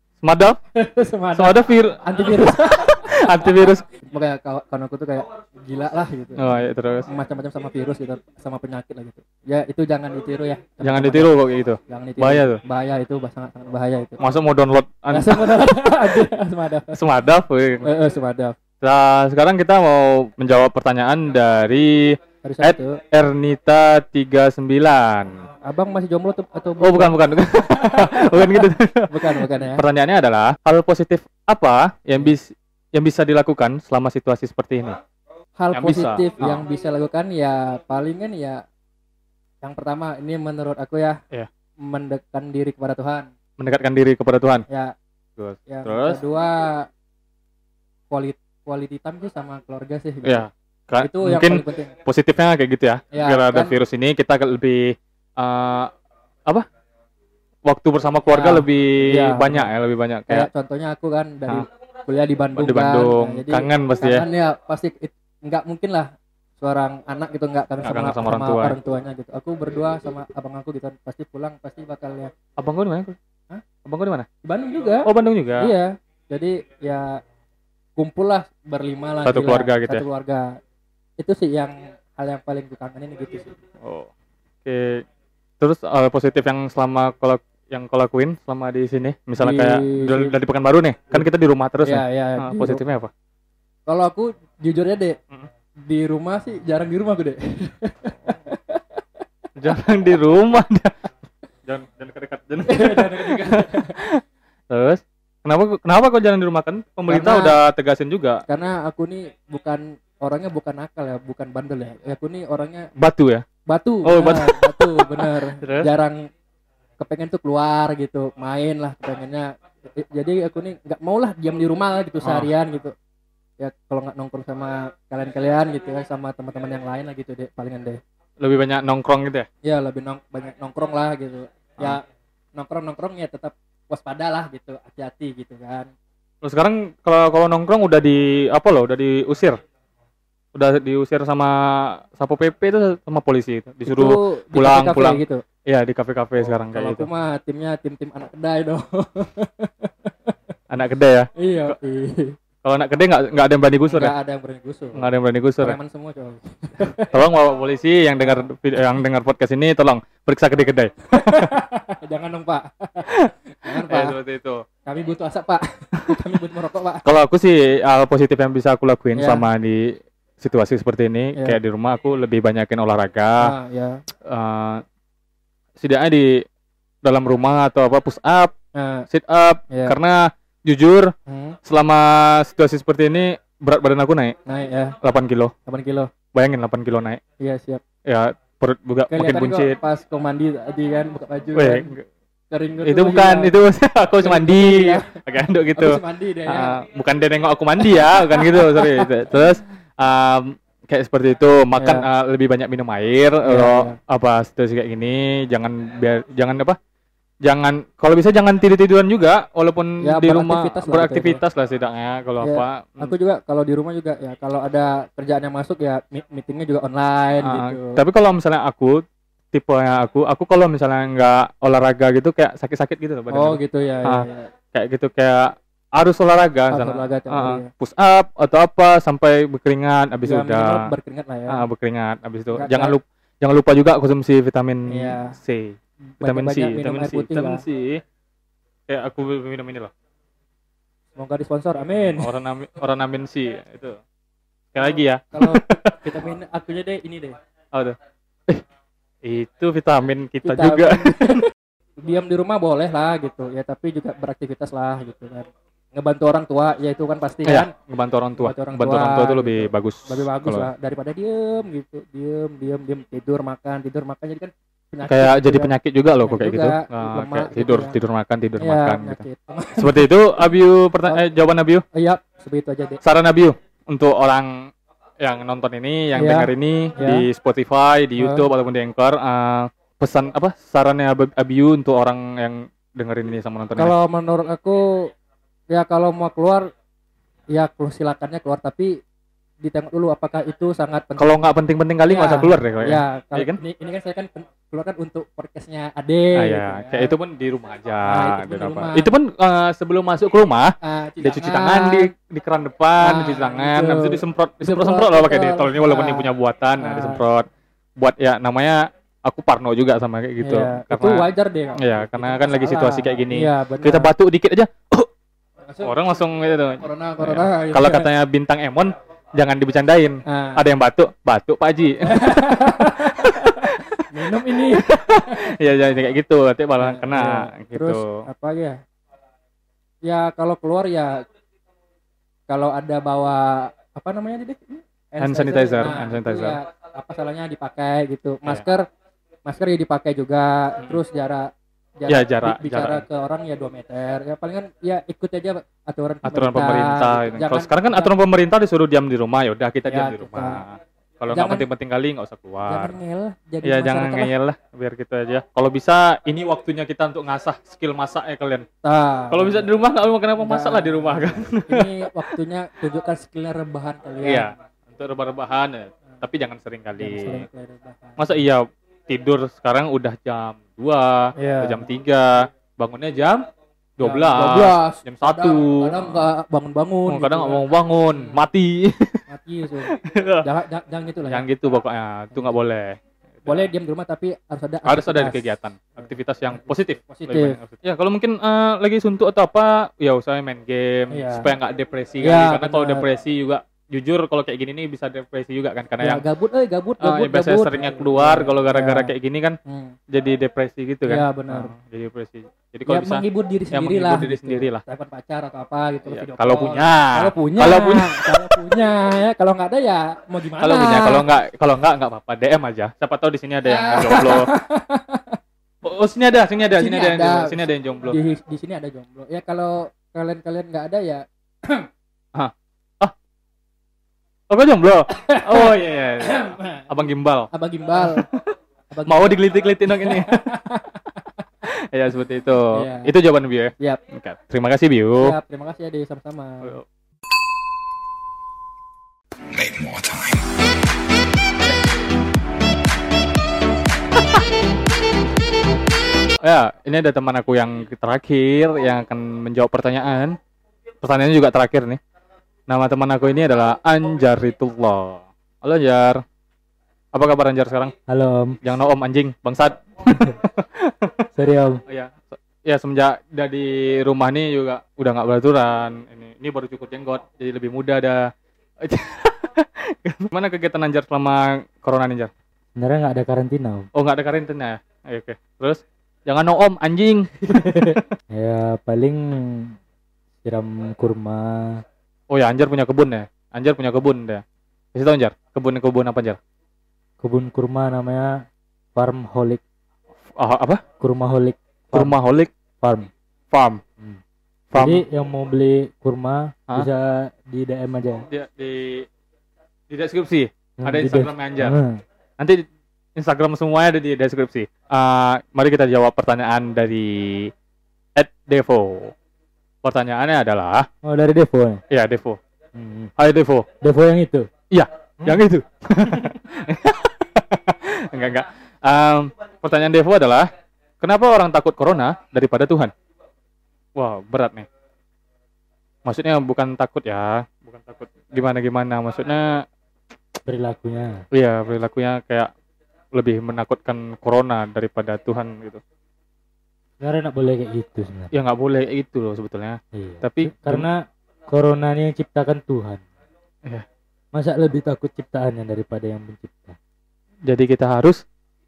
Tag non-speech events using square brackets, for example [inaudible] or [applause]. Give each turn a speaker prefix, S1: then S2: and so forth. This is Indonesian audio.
S1: semadaf
S2: semadaf
S1: semadaf vir
S2: antivirus.
S1: antivirus
S2: makanya kaw- kawan aku tuh kayak gila lah gitu
S1: oh ya terus
S2: macam-macam sama virus gitu sama penyakit lah gitu ya itu jangan ditiru ya
S1: jangan ditiru kok kayak gitu
S2: jangan ditiru
S1: bahaya tuh
S2: bahaya itu bah- sangat sangat bahaya itu
S1: masuk mau download an-
S2: langsung ada [laughs] semadaf
S1: semadaf weh.
S2: eh eh, semadaf
S1: nah sekarang kita mau menjawab pertanyaan dari
S2: harus
S1: Ed.
S2: itu
S1: Ernita 39
S2: abang masih jomblo tuh atau
S1: oh bukan bukan [laughs] bukan, bukan gitu
S2: bukan bukan ya
S1: pertanyaannya adalah hal positif apa yang bis yang bisa dilakukan selama situasi seperti ini
S2: hal
S1: Yang bisa.
S2: positif
S1: Ah.
S2: yang bisa lakukan ya palingan ya yang pertama ini menurut aku ya
S1: Iya.
S2: mendekatkan diri kepada Tuhan
S1: mendekatkan diri kepada Tuhan
S2: ya
S1: Terus.
S2: yang
S1: Terus?
S2: kedua quality quality time sih sama keluarga sih gitu.
S1: ya ka-
S2: itu yang
S1: mungkin
S2: paling penting
S1: positifnya kayak gitu ya
S2: ya
S1: gara ada
S2: kan?
S1: virus ini kita agak lebih eh, apa waktu bersama keluarga
S2: Ya,
S1: lebih
S2: iya.
S1: banyak ya lebih banyak
S2: kayak
S1: kayak
S2: contohnya aku kan dari kuliah di Bandung,
S1: di
S2: kan.
S1: Bandung
S2: Nah, jadi
S1: kangen pasti ya
S2: kangen ya pasti it- nggak mungkin lah seorang anak gitu nggak kangen
S1: Nggak
S2: sama,
S1: kangen sama orang tua.
S2: tuanya gitu aku berdua sama abang aku gitu kan pasti pulang pasti bakal ya
S1: abang gua di mana
S2: Hah?
S1: abang gua di mana
S2: di Bandung juga
S1: oh Bandung juga
S2: Iya. Jadi ya kumpul lah berlima lah. ya.
S1: Satu keluarga gitu
S2: Satu keluarga. Itu sih yang hal yang paling dikangenin gitu sih.
S1: oh. oke terus hal positif yang selama kalau yang kau lakuin selama di sini misalnya
S2: Di-
S1: kayak dari, dari pekanbaru nih kan kita di rumah terus nih
S2: ya, ya.
S1: Nah,
S2: Di-
S1: positifnya apa
S2: Kalau aku jujurnya deh
S1: Mm.
S2: di rumah sih jarang di rumah
S1: [laughs]
S2: aku deh.
S1: jangan di rumah jangan jangan dekat jangan terus kenapa kenapa kok jangan di rumah kan pemerintah
S2: Karena-
S1: udah tegasin juga
S2: Karena aku nih bukan orangnya bukan nakal ya, bukan bandel ya. Aku nih orangnya
S1: batu ya
S2: batu.
S1: Oh,
S2: benar, batu bener.
S1: [laughs] Terus?
S2: Jarang kepengen tuh keluar gitu, main lah kepengennya. Jadi aku nih nggak mau lah diam di rumah gitu
S1: Ah.
S2: seharian gitu. Ya kalau nggak nongkrong sama kalian-kalian gitu ya, sama teman-teman yang lain lah gitu deh palingan deh.
S1: lebih banyak nongkrong gitu ya
S2: Ya lebih nong banyak nongkrong lah gitu.
S1: Oh.
S2: Ya nongkrong nongkrong ya tetap waspada lah gitu, hati-hati gitu kan.
S1: terus sekarang kalau kalau nongkrong udah di apa loh udah diusir udah diusir sama sapo pp itu sama polisi itu disuruh
S2: Itu di
S1: pulang,
S2: kafe-kafe
S1: pulang.
S2: gitu.
S1: ya di kafe kafe sekarang kayak
S2: Kalau aku
S1: gitu
S2: mah timnya tim-tim anak kedai dong.
S1: anak gede ya
S2: iya.
S1: kalau anak gede nggak nggak ada yang berani gusur ya
S2: Enggak ada yang berani gusur.
S1: nggak ada yang berani gusur ya?
S2: Preman semua coy. [laughs]
S1: tolong bawa polisi yang dengar vid- yang dengar podcast ini tolong periksa kedai kedai
S2: Jangan dong,
S1: [laughs]
S2: Pak. Jangan,
S1: ya,
S2: Pak.
S1: seperti itu
S2: Kami butuh asap, Pak. [laughs] Kami butuh merokok, Pak.
S1: kalau aku sih hal positif yang bisa aku lakuin
S2: Iya.
S1: sama di situasi seperti ini
S2: Iya.
S1: kayak di rumah aku lebih banyakin olahraga
S2: Ah, ya.
S1: eh, setidaknya di dalam rumah atau apa push up
S2: Nah,
S1: sit up
S2: ya.
S1: karena jujur
S2: Hmm,
S1: selama situasi seperti ini berat badan aku naik
S2: naik ya,
S1: 8 kilo
S2: 8 kilo.
S1: bayangin 8 kilo naik
S2: Iya, siap.
S1: ya perut juga makin
S2: Kelihatan
S1: buncit
S2: kok pas kau mandi tadi kan buka baju
S1: Weh,
S2: kan. Kering gitu
S1: itu
S2: tuh
S1: bukan
S2: hilang.
S1: itu [laughs] aku harus mandi
S2: Iya.
S1: pakai handuk gitu
S2: Habis mandi deh ya.
S1: Ah, bukan dia nengok aku mandi ya, bukan gitu, sorry. Terus um, kayak seperti itu, makan
S2: Ya.
S1: ah, lebih banyak minum air,
S2: Iya,
S1: kalau apa situasi kayak gini, jangan biar jangan apa? Jangan kalau bisa jangan tidur-tiduran juga walaupun
S2: Ya,
S1: di rumah
S2: beraktivitas lah
S1: beraktivitas lah setidaknya kalau
S2: Ya,
S1: apa.
S2: Aku juga kalau di rumah juga ya kalau ada kerjaan yang masuk ya mi- meetingnya juga online
S1: Ah,
S2: gitu.
S1: Tapi kalau misalnya aku tipe yang aku, aku kalau misalnya nggak olahraga gitu kayak sakit-sakit gitu loh badan.
S2: Oh gitu ya. ya,
S1: Ah,
S2: ya.
S1: Kayak gitu kayak harus olahraga
S2: Harus
S1: misalnya.
S2: olahraga tiap hari
S1: Ah,
S2: ya.
S1: push up atau apa sampai berkeringat habis itu
S2: Ya, minimal
S1: udah
S2: berkeringat lah ya.
S1: Ah, berkeringat abis itu.
S2: Berkeringat.
S1: jangan lupa jangan lupa juga konsumsi vitamin
S2: Iya.
S1: C, vitamin C,
S2: Banyak-banyak minum
S1: vitamin
S2: air
S1: C,
S2: putih
S1: vitamin
S2: lah.
S1: C. Ya aku minum ini loh.
S2: Semoga disponsor. Amin.
S1: Orang amin, orang amin C
S2: Iya.
S1: itu. Sekali lagi ya.
S2: kalau kita main akunya deh ini deh
S1: Oh, tuh. Eh, itu vitamin kita,
S2: Vitamin.
S1: juga.
S2: diam di rumah boleh lah gitu ya tapi juga beraktivitas lah gitu kan ngebantu orang tua ya itu kan pasti
S1: ya,
S2: kan
S1: ngebantu orang tua.
S2: Ngebantu orang
S1: Ngebantu orang tua
S2: tua
S1: itu lebih
S2: gitu.
S1: bagus.
S2: lebih bagus
S1: kalau-
S2: lah daripada diem gitu diem diem diem tidur makan tidur makan jadi kan penyakit
S1: Kayak
S2: gitu
S1: jadi
S2: kan.
S1: penyakit juga loh kok kayak
S2: Penyakit
S1: gitu.
S2: juga,
S1: Ah,
S2: lemak
S1: kayak
S2: gitu
S1: tidur,
S2: ya.
S1: tidur makan, tidur
S2: Iya,
S1: makan gitu.
S2: penyakit
S1: Seperti itu Abiu pertanyaan eh, jawaban Abiu.
S2: iya seperti itu aja deh
S1: saran Nabiu untuk orang yang nonton ini, yang
S2: Iya.
S1: dengar ini
S2: Iya.
S1: di Spotify, di
S2: Heeh.
S1: YouTube ataupun di Anchor, eh, pesan apa sarannya Ab- Abiu untuk orang yang dengerin ini sama nonton ini?
S2: kalau menurut aku ya kalau mau keluar ya kelu- silakannya keluar tapi ditengok dulu apakah itu sangat penting.
S1: Kalau nggak penting-penting kali nggak
S2: Ya.
S1: usah keluar deh kalau ya.
S2: ya, kalau
S1: Iya kan?
S2: ini, ini kan saya kan pen- keluarkan untuk podcastnya Ade.
S1: Ah,
S2: gitu
S1: ya.
S2: ya.
S1: Kayak itu pun di rumah aja.
S2: Ah, itu pun
S1: biar
S2: di
S1: apa.
S2: rumah.
S1: itu pun eh, sebelum masuk ke rumah
S2: Ah,
S1: dia cuci tangan di di keran depan,
S2: Nah,
S1: cuci tangan,
S2: gitu.
S1: habis itu disemprot, disemprot
S2: Disemprot,
S1: semprot loh pakai
S2: betul.
S1: Dettol ini walaupun
S2: Nah.
S1: ini punya buatan, nah,
S2: Nah.
S1: disemprot. Buat ya namanya aku Parno juga sama kayak gitu.
S2: Iya, itu
S1: karena
S2: wajar deh. Kak.
S1: Iya,
S2: Itu
S1: karena
S2: nggak
S1: kan lagi
S2: masalah.
S1: situasi kayak gini.
S2: Iya, benar.
S1: kita batuk dikit aja,
S2: Langsung
S1: orang langsung gitu. Nah. tuh.
S2: corona corona. gitu.
S1: Kalau katanya bintang Emon jangan dibecandain.
S2: Ah,
S1: Ada yang batuk, batuk Pak Haji.
S2: Nah. minum ini.
S1: [laughs] Iya, jadi kayak gitu. Nanti malah
S2: Iya,
S1: kena
S2: iya.
S1: gitu.
S2: Terus apa ya? Ya kalau keluar ya kalau ada bawa apa namanya tadi?
S1: Hand sanitizer,
S2: Nah,
S1: hand
S2: itu
S1: sanitizer. Iya.
S2: ya, apa salahnya dipakai gitu. Masker masker ya dipakai juga. Terus jarak
S1: Ya, jarak,
S2: bi- bicara ke orang ya 2 meter. Ya palingan ya ikut aja aturan
S1: aturan pemerintah. ini.
S2: gitu.
S1: Kalau
S2: Jangan-
S1: sekarang kan
S2: jangan-
S1: aturan pemerintah disuruh diam di rumah, ya udah kita diam
S2: Ya,
S1: di
S2: kita-
S1: rumah. Kalau nggak
S2: Jangan-
S1: penting-penting kali nggak usah keluar.
S2: jangan gitu ngel jadi
S1: Ya jangan
S2: masyarakat lah.
S1: ngeyel lah, biar gitu aja. Kalau bisa ini waktunya kita untuk ngasah skill masak ya kalian.
S2: Nah,
S1: Kalau bisa di rumah nggak mau kenapa
S2: Nah.
S1: masak lah di rumah [laughs] kan.
S2: ini waktunya tunjukkan skillnya rebahan kalian.
S1: Iya. Untuk rebah-rebahan ya. Tapi jangan sering
S2: Jangan
S1: kali.
S2: sering kalian rebahan.
S1: Masa iya tidur sekarang udah jam 2,
S2: Iya.
S1: jam 3, bangunnya jam 12.
S2: 12.
S1: Jam
S2: Kadang-
S1: 1.
S2: Kadang nggak bangun-bangun.
S1: Oh, kadang
S2: gitu
S1: nggak
S2: kan.
S1: mau bangun,
S2: [laughs]
S1: mati.
S2: Mati
S1: [laughs]
S2: gitu. jangan, jangan, jangan gitu lah. ya.
S1: Jangan gitu pokoknya, itu nggak boleh.
S2: Boleh diam di rumah tapi harus ada
S1: Harus ada
S2: aktivitas
S1: kegiatan, aktivitas yang positif.
S2: positif.
S1: Ya kalau mungkin eh, lagi suntuk atau apa, ya usahanya main game
S2: Iya.
S1: supaya nggak depresi
S2: Iya,
S1: kali. Karena kalau
S2: benar.
S1: depresi juga, jujur kalau kayak gini nih bisa depresi juga kan. Karena
S2: Ya,
S1: yang
S2: gabut, eh gabut,
S1: eh,
S2: gabut,
S1: biasanya
S2: gabut.
S1: seringnya keluar, kalau gara-gara
S2: Ya.
S1: kayak gini kan
S2: Hmm.
S1: jadi depresi gitu kan.
S2: Ya, benar.
S1: Nah, jadi depresi. Jadi kalau
S2: Ya,
S1: bisa,
S2: menghibur diri
S1: ya
S2: sendiri
S1: menghibur
S2: lah.
S1: diri
S2: gitu.
S1: sendiri lah.
S2: Telepon pacar atau apa gitu.
S1: Iya,
S2: video
S1: kalau
S2: call.
S1: punya,
S2: Kalau punya.
S1: Kalau punya.
S2: [laughs] kalau punya. Ya, kalau nggak ada ya mau gimana?
S1: kalau punya, kalau nggak, kalau nggak nggak apa-apa. DM aja. Siapa tahu di sini ada yang jomblo. Oh, oh, sini ada, sini ada, sini, ada, yang
S2: Ah. Sini ada.
S1: jomblo, sini ada yang jomblo.
S2: di, di sini ada jomblo. Ya kalau kalian-kalian nggak ada ya
S1: Oh, kau jomblo? Oh iya, iya, iya. Abang Gimbal.
S2: Abang
S1: [laughs]
S2: Gimbal. Abang
S1: Mau digelitik-gelitik dong
S2: [laughs]
S1: ini. ya seperti itu.
S2: Iya.
S1: Itu jawaban Biu ya.
S2: Yap.
S1: Oke, Terima kasih Biu.
S2: Siap, Iya, terima kasih ya deh sama-sama.
S1: Iya.
S3: Make more time.
S1: Ya, ini ada teman aku yang terakhir yang akan menjawab pertanyaan. Pertanyaannya juga terakhir nih. Nama teman aku ini adalah Anjaritullah. Halo Anjar. Apa kabar Anjar sekarang?
S4: Halo Om,
S1: Jangan no om anjing, bangsat.
S4: [laughs] sorry Om.
S1: Oh, Iya. Ya semenjak dari rumah nih juga udah nggak beraturan. Ini ini baru cukur jenggot, jadi lebih muda dah. [laughs] Gimana kegiatan Anjar selama corona nih, Anjar?
S4: Sebenarnya nggak ada karantina Om.
S1: Oh, nggak ada karantina ya? Ayo, Oke. Terus jangan no om anjing.
S4: Ya paling siram kurma,
S1: Oh ya, Anjar punya kebun ya. Anjar punya kebun deh. Kasih tau Anjar, kebun-kebun apa Anjar?
S4: kebun kurma namanya Farm Holic,
S1: Ah, apa?
S4: Kurma Holic Farm.
S1: Kurma Holik
S4: Farm.
S1: Farm.
S4: Hmm.
S1: Farm
S4: Jadi yang mau beli kurma
S1: Hah?
S4: bisa di DM aja.
S1: di, di, di deskripsi.
S4: Hmm,
S1: ada
S4: di DM.
S1: Instagramnya Anjar.
S4: Hmm.
S1: Nanti Instagram semuanya ada di deskripsi. Eh, mari kita jawab pertanyaan dari at Devo. Pertanyaannya adalah,
S4: Oh dari Devo. ya?
S1: ya Devo.
S4: Hmm.
S1: Hai Devo,
S4: Devo yang itu.
S1: yang [laughs] itu. enggak enggak. Em, pertanyaan Devo adalah, kenapa orang takut corona daripada Tuhan? Wah berat nih. Maksudnya bukan takut ya, bukan takut gimana gimana. Maksudnya
S4: perilakunya
S1: Iya, perilakunya kayak lebih menakutkan corona daripada Tuhan gitu.
S4: sebenarnya nggak boleh kayak gitu sebenarnya
S1: Ya nggak boleh itu loh sebetulnya.
S4: Iya.
S1: Tapi-
S4: karena corona ini yang ciptakan Tuhan
S1: Iya.
S4: masa lebih takut ciptaannya daripada yang mencipta
S1: Jadi kita harus